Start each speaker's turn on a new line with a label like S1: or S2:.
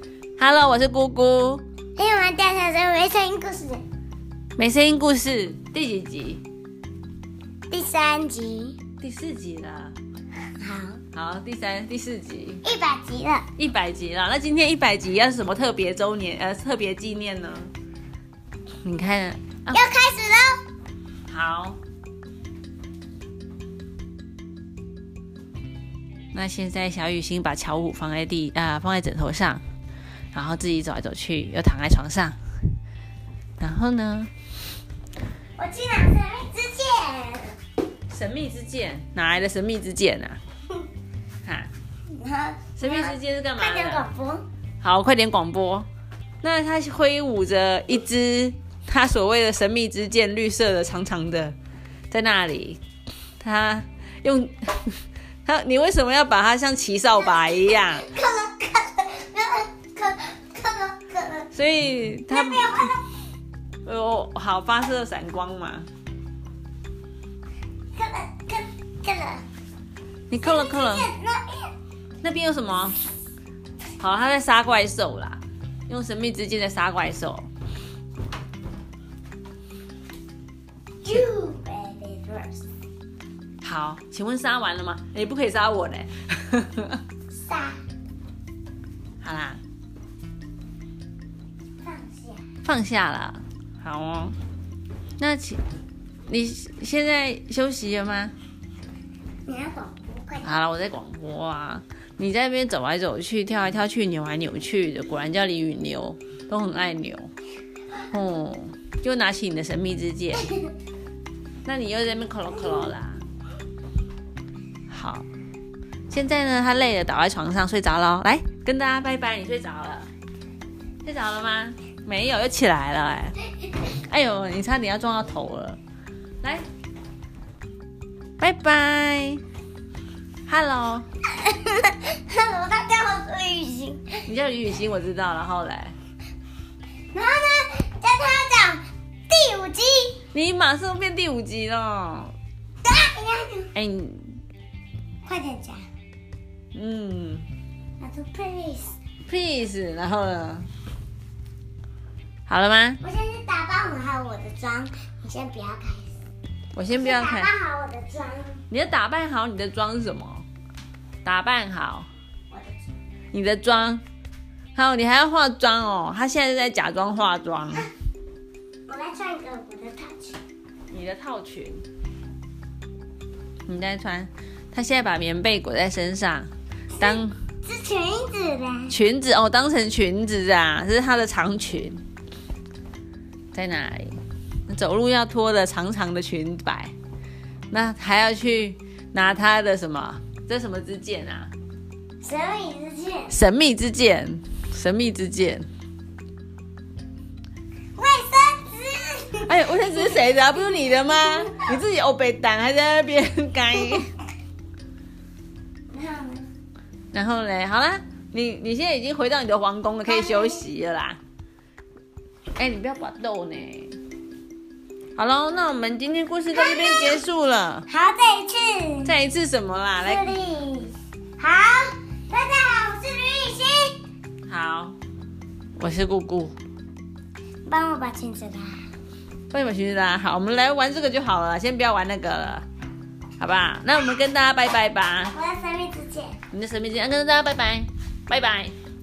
S1: Hello，我是姑姑。
S2: 今天我们带来的微声音故事
S1: 没声音故事第几集？
S2: 第三集，
S1: 第四集啦。
S2: 好，
S1: 好，第三、第四集，
S2: 一百集了，
S1: 一百集啦。那今天一百集要是什么特别周年呃特别纪念呢？你看，
S2: 要
S1: 啊、
S2: 开始喽！
S1: 好。那现在小雨欣把巧虎放在地啊、放在枕头上，然后自己走来走去，又躺在床上。然后呢，
S2: 我去拿神秘之剑，
S1: 神秘之剑哪来的神秘之 剑啊？哈，
S2: 然后
S1: 神秘之剑是干嘛
S2: 快点
S1: 的？
S2: 广播，
S1: 好，快点广播。那他挥舞着一支他所谓的神秘之剑，绿色的长长的，在那里，他用 他，你为什么要把它像骑扫把一样？
S2: 可乐可乐可乐可乐可乐，
S1: 所以他
S2: 没有看到
S1: 哦，好发射闪光嘛。
S2: 可乐可可乐，
S1: 你扣了扣了，
S2: 那
S1: 那边有什么？好，他在杀怪兽啦，用神秘之剑在杀怪兽。
S2: you baby first，
S1: 好，请问杀完了吗？你不可以杀我嘞。
S2: 撒
S1: 好啦，
S2: 放下，
S1: 放下啦。好哦，那请你现在休息了吗？
S2: 你要广播快点，
S1: 好了，我在广播啊。你在那边走来走去，跳来跳去，扭来扭去的，果然叫李雨牛，都很爱扭。哦、就拿起你的神秘之剑，那你又在那边咯咯咯啦。好，现在呢，他累了，倒在床上睡着了。来，跟大家拜拜，你睡着了？睡着了吗？没有，又起来了、哎，哎呦，你差点要撞到头了。来，拜拜，Hello。
S2: 我大家好，我是雨欣，
S1: 你叫李雨欣，我知道。然后嘞，
S2: 然后呢，教他讲第五集，
S1: 你马上变第五集了。
S2: 答呀，
S1: 哎、
S2: 快点讲，
S1: 嗯
S2: 他说 please。
S1: ，please，然后呢？好了吗？
S2: 我先去打扮好我的妆，你先不要开始。
S1: 我先不要
S2: 打
S1: 看。
S2: 扮好我的妆，
S1: 你要打扮好你的妆是什么？打扮好
S2: 我的妆。
S1: 你的妆，还有你还要化妆哦。他现在在假装化妆。
S2: 我来穿一个我的套裙。
S1: 你的套裙，你在穿。他现在把棉被裹在身上，当
S2: 是裙子的，
S1: 裙子哦，当成裙子啊，这是她的长裙，在哪里？走路要拖的长长的裙摆，那还要去拿她的什么？这什么之剑啊？
S2: 神秘之剑。
S1: 神秘之剑，神秘之剑。
S2: 卫生纸，
S1: 哎，卫生纸是谁的、啊？不是你的吗？你自己欧北蛋还在那边 干。
S2: 然后呢？
S1: 然后嘞，好啦，你你现在已经回到你的皇宫了，可以休息了啦。哎、你不要拔豆呢。好喽，那我们今天故事到这边结束了。
S2: 好，这一次。
S1: 再一次什么啦？
S2: 这
S1: 来，
S2: 里。好，大家好，我是李雨欣。
S1: 好，我是姑姑，
S2: 帮我把裙子拉。
S1: 为什么裙子啦？好，我们来玩这个就好了，先不要玩那个了，好吧？那我们跟大家拜拜吧。
S2: 我的神秘之剑。
S1: 你的神秘之剑，跟大家拜拜，拜拜，